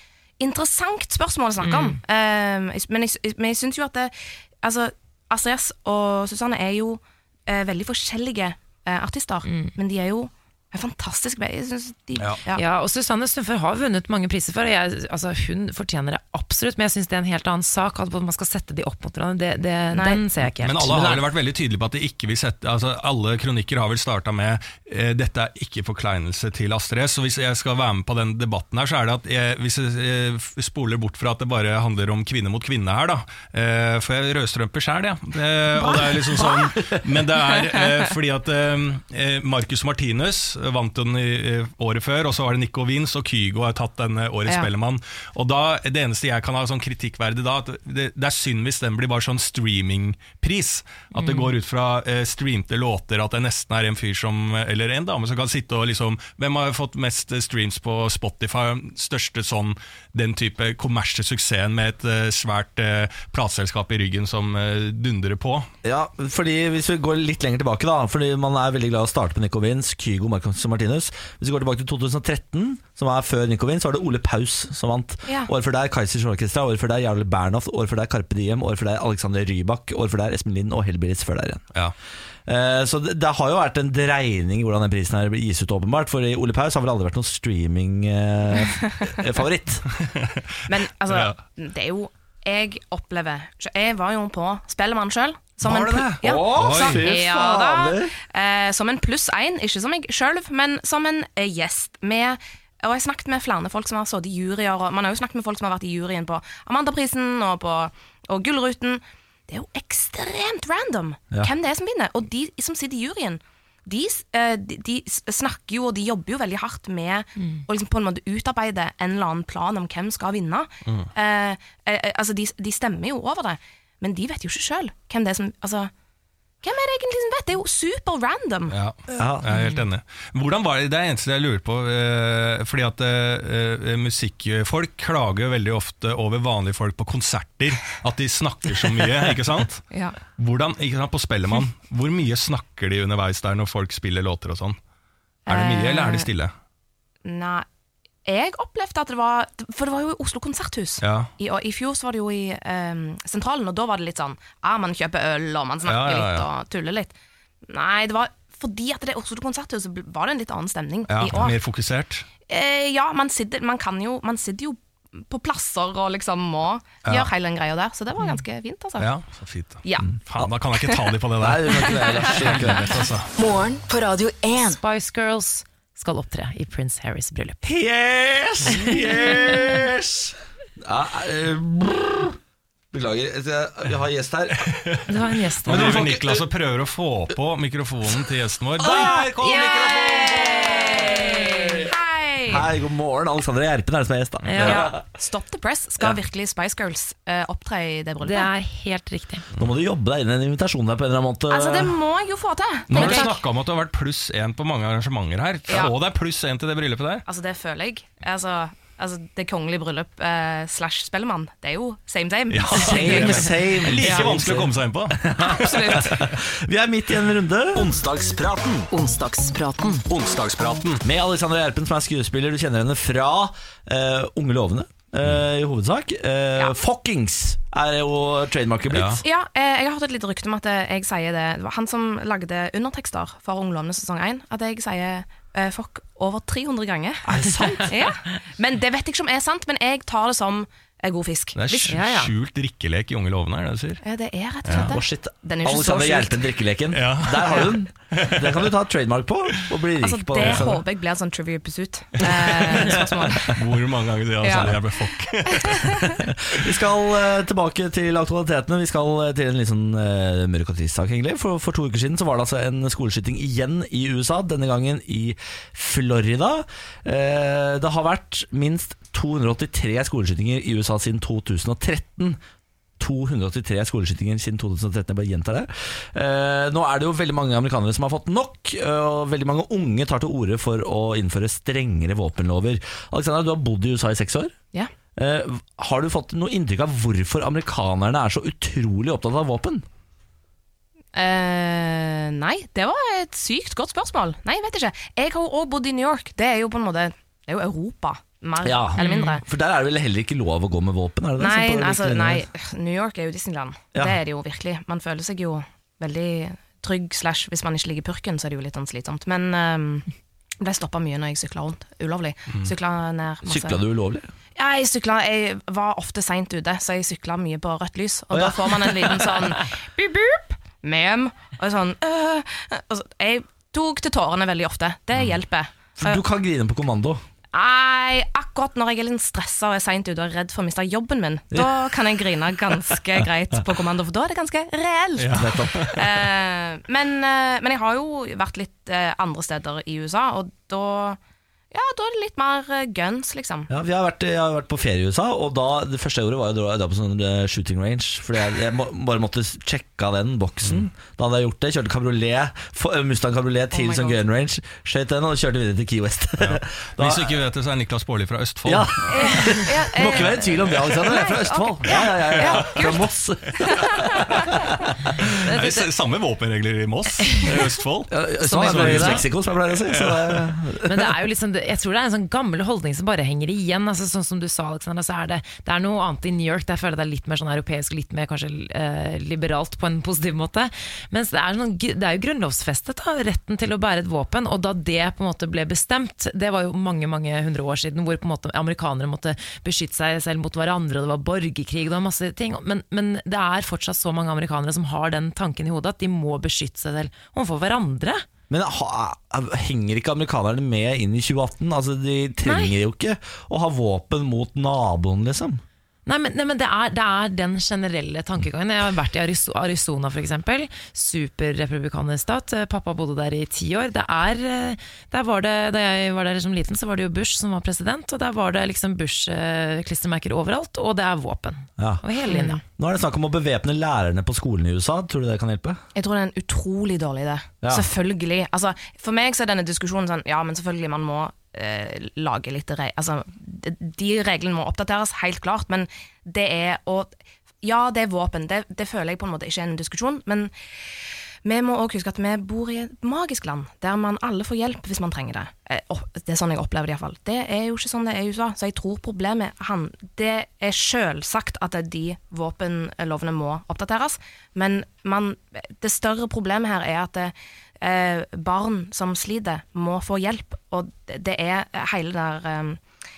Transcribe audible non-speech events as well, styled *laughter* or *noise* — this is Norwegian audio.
interessant spørsmål å snakke om. Eh, jeg s- men jeg, s- men jeg syns jo at det, altså, Astrid S og Susanne er jo eh, veldig forskjellige eh, artister, men de er jo er fantastisk be- Jeg synes de Ja. ja. Ja, og Susanne Sundfør har vunnet mange priser for, og jeg, altså, hun fortjener det absolutt, men jeg syns det er en helt annen sak. At man skal sette de opp mot hverandre, det, det, Nei. den ser jeg ikke helt. Men alle har vel vært veldig tydelige på at de ikke vil sette altså Alle kronikker har vel starta med eh, 'dette er ikke forkleinelse til Astrid S'. Så hvis jeg skal være med på den debatten her, så er det at jeg, hvis jeg eh, f- spoler bort fra at det bare handler om kvinne mot kvinne her, da. Eh, for jeg er rødstrømpe sjæl, jeg. Eh, og det er liksom sånn Men det er eh, fordi at eh, eh, Marcus Martinus, vant den i, i eh, året før, og så var det Nico Wins, og Kygo har tatt denne årets Ja. Spellemann. Og da, Det eneste jeg kan ha sånn kritikkverdig da, at det, det er synd hvis den blir bare sånn streamingpris. At det går ut fra eh, streamte låter, at det nesten er en fyr som, eller en dame som kan sitte og liksom Hvem har fått mest eh, streams på Spotify? Største sånn, den type kommersielle suksessen med et eh, svært eh, plateselskap i ryggen som eh, dundrer på. Ja, fordi Hvis vi går litt lenger tilbake, da Fordi man er veldig glad i å starte med Nico Vince, Kygo Marcus Martinus. Hvis vi går tilbake til 2013, som er før Nico Vince, så var det Ole Paus som vant. Ja. Året før der Kaizers Orkestra, året før der Jarle Bernhoft, året før der Carpe Diem, året før der Alexander Rybak, året før der Espen Lind og Hellbillies før der igjen. Ja. Eh, Så det, det har jo vært en dreining i hvordan den prisen her gis ut, åpenbart. For i Ole Paus har vel aldri vært noen eh, *laughs* streaming-favoritt. Men altså, Ja. det er jo Jeg opplever Jeg var jo på Spellemann sjøl. Som Var en du plu- det? Ja, Å, som, fy ja da. Eh, som en pluss én, ikke som meg sjøl, men som en eh, gjest. Med, og jeg snakket med flere folk som har sittet i juryer, og man har jo snakket med folk som har vært i juryen på Amandaprisen og på og Gullruten. Det er jo ekstremt random Ja. hvem det er som vinner. Og de som sitter i juryen, de, s- eh, de, de s- snakker jo og de jobber jo veldig hardt med å liksom på en måte utarbeide en eller annen plan om hvem skal vinne. Eh, eh, eh, altså de, de stemmer jo over det, men de vet jo ikke sjøl hvem det er som altså, Hvem er det egentlig som vet? Det er jo super random. Ja, Ja. jeg er helt enig. Hvordan var det, det er det eneste jeg lurer på, eh, fordi at eh, eh, musikkfolk klager jo veldig ofte over vanlige folk på konserter, at de snakker så mye, *laughs* ikke sant? Ja. Hvordan, ikke sant, på Spellemann, hvor mye snakker de underveis der når folk spiller låter og sånn? Er det mye, eller er de stille? Nei, jeg opplevde at det var For det var jo i Oslo Konserthus. Ja, I, og I fjor så var det jo i ehm, sentralen, og da var det litt sånn ah, Man kjøper øl, og man Ja, snakker ja, litt ja. og tuller litt. Nei, det var fordi at det er Oslo Konserthus, så var det en litt annen stemning ja i år. mer fokusert. Eh, ja, man sitter, man, kan jo, man sitter jo på plasser og liksom må gjøre hele den greia der, så det var ganske fint, altså. Mm. Ja, Mm. så fint da. Ja. Faen, da kan jeg ikke ta de på det Nei, der. du kan ikke det, *laughs* Lars. Du kan ikke det. Altså. Morgen på Radio 1. Spice Girls skal opptre i prins Harrys bryllup. Yes! Yes! Ja, eh, brr. Beklager, jeg- vi har gjest her. Du har en gjest Nå her. driver Niklas og prøver å få på mikrofonen til gjesten vår. Der kom Hei! Hei, god morgen. Alexandra Gjerpen er det som er gjest, da. Ja, Stop the press. Skal virkelig Spice Girls eh, opptre i det det bryllupet? er helt riktig. Nå må du jobbe deg inn i en invitasjon der på en eller annen måte. Altså, det må jeg jo få til! Nå har tenker du jeg. snakka om at du har vært pluss én på mange arrangementer her. Få Ja. deg pluss én til det bryllupet der. Altså, det føler jeg. Altså, altså det kongelige bryllup eh, slash Spellemann, det er jo same same. Ja, Same, same. Like Same, vanskelig å komme seg inn på. Absolutt. same. Vi er midt i en runde Onsdagspraten. Onsdagspraten. Onsdagspraten. med Alexandra Gjerpen, som er skuespiller. Du kjenner henne fra eh, Unge lovende, eh, i hovedsak. Eh, Fockings er jo trademarket blitt. Ja. *laughs* Ja, eh, jeg har hørt et lite rykte om at eh, jeg sier det Det var han som lagde undertekster for Unglovene sesong 1, at jeg sier eh, fuck over 300 ganger. Er det sant? *laughs* ja. Men det vet jeg ikke om er sant, men jeg tar det som eh, god fisk. Det er Hvis- Ja, ja. skj- skjult drikkelek i Unge lovende, er det det du sier? Eh, det er rett og slett Å, det. shit. Den er jo ikke Alexander så skjult. Gjerpen, drikkeleken. Ja. Der har du den. Den kan du ta trademark på og bli rik Altså, på. det Alexandra. håper jeg blir en sånn trivia pursuit. Eh, spørsmål. Hvor mange ganger sier han Ja. sånn? Jeg ble fuck. Vi skal eh, tilbake til aktualitetene. Vi skal eh, til en litt sånn eh, mørk og trist sak, egentlig. For, for to uker siden så var det altså en skoleskyting igjen i USA, denne gangen i Florida. Eh, det har vært minst 283 skoleskytinger i USA siden 2013. 283 skoleskytinger siden 2013. Jeg bare gjentar det. Eh, nå er det jo veldig mange amerikanere som har fått nok, eh, og veldig mange unge tar til orde for å innføre strengere våpenlover. Alexandra, du har bodd i USA i seks år. Ja. Eh, har du fått noe inntrykk av hvorfor amerikanerne er så utrolig opptatt av våpen? Eh, nei, det var et sykt godt spørsmål. Nei, jeg vet ikke. Jeg har jo også bodd i New York. Det er jo på en måte Det er jo Europa, mer Ja. eller mindre. Mm. For der er det vel heller ikke lov å gå med våpen? Er det det? Nei, Sånn på altså, hvilke nei, linjer? øh, New York er jo Disneyland. Ja. Det er det jo virkelig. Man føler seg jo veldig trygg, slash hvis man ikke ligger i purken, så er det jo litt sånn slitsomt. Men ehm, ble stoppa mye når jeg sykla rundt. Ulovlig. Mm. Sykla ned masse Sykla du ulovlig? Ja, jeg, sykla, jeg var ofte seint ute, så jeg sykla mye på rødt lys. Og Å, ja. da får man en liten *laughs* sånn boop, boop, mem, og sånn Mm. øh, og så, Jeg tok til tårene veldig ofte. Det hjelper. For du kan grine på kommando. Nei, akkurat når jeg er litt stressa og er seint ute og er redd for å miste jobben min, da kan jeg grine ganske *laughs* greit på kommando, for da er det ganske reelt. *laughs* Eh, men, eh, men jeg har jo vært litt eh, andre steder i USA, og da ja, da er det litt mer eh, guns, liksom. Ja, vi har vært, jeg har vært på ferie i USA, og da, det første jeg gjorde var jo da- da på sånn eh, shooting range. Fordi jeg, jeg må, bare måtte sjekke av den boksen. Da hadde jeg gjort det. Kjørte kabriolet, for- eh, Mustang kabriolet til Oh my sånn God. gun range. Skjøt den og kjørte videre til Key West. *laughs* da, Hvis du ikke vet det, så er Niklas Baarli fra Østfold. ja, Ja, eh, Må ikke være i tvil om det, Alexander. Jeg er fra Nei, Østfold. Eh, ok. Ja, ja, ja, ja. Fra Moss. Det er s- samme våpenregler i Moss i Østfold. Ja, Som Østfold i er Norge, da. fra Mexico, som jeg pleier å si. Så det er Men det er jo liksom, jeg tror det er en sånn gammel holdning som bare henger igjen. Altså, sånn som du sa, Alexander, så er det, det er noe annet i New York. Der føler jeg det er litt mer sånn europeisk, litt mer kanskje eh, liberalt på en positiv måte. Mens det er, sånn, gr- det er jo grunnlovsfestet, da, retten til å bære et våpen. Og da det på en måte ble bestemt, det var jo mange mange hundre år siden, hvor på en måte amerikanere måtte beskytte seg selv mot hverandre, og det var borgerkrig og det var masse ting. Men, men det er fortsatt så mange amerikanere som har den tanken i hodet at de må beskytte seg selv overfor hverandre. Men ha, henger ikke amerikanerne med inn i 2018? Altså, De trenger jo ikke å ha våpen mot naboen, liksom. Nei, men, nei, men det, er, det er den generelle tankegangen. Jeg har vært i Arizo- Arizona f.eks. Superrepublikanersk stat. Eh, Pappa bodde der i ti år. Det er, eh, der var det, da jeg var der som liten, så var det jo Bush som var president. Og der var det liksom Bush-klistremerker overalt, og det er våpen. Ja. Over hele linja. Nå er det snakk om å bevæpne lærerne på skolen i USA. Tror du det kan hjelpe? Jeg tror det er en utrolig dårlig idé. Ja. Selvfølgelig. Altså, for meg så er denne diskusjonen sånn Ja, men selvfølgelig, man må eh, lage litt re Altså, de, de reglene må oppdateres, helt klart, men det er å Ja, det er våpen. Det, det føler jeg på en måte ikke er en diskusjon, men vi må også huske at vi bor i et magisk land, der man alle får hjelp hvis man trenger det. Eh, opp- Det er sånn jeg opplever det iallfall. Det er jo ikke sånn det er i USA, så jeg tror problemet han, Det er selvsagt at de våpenlovene må oppdateres, men man, det større problemet her er at eh, eh, barn som sliter, må få hjelp, og det det er hele der eh,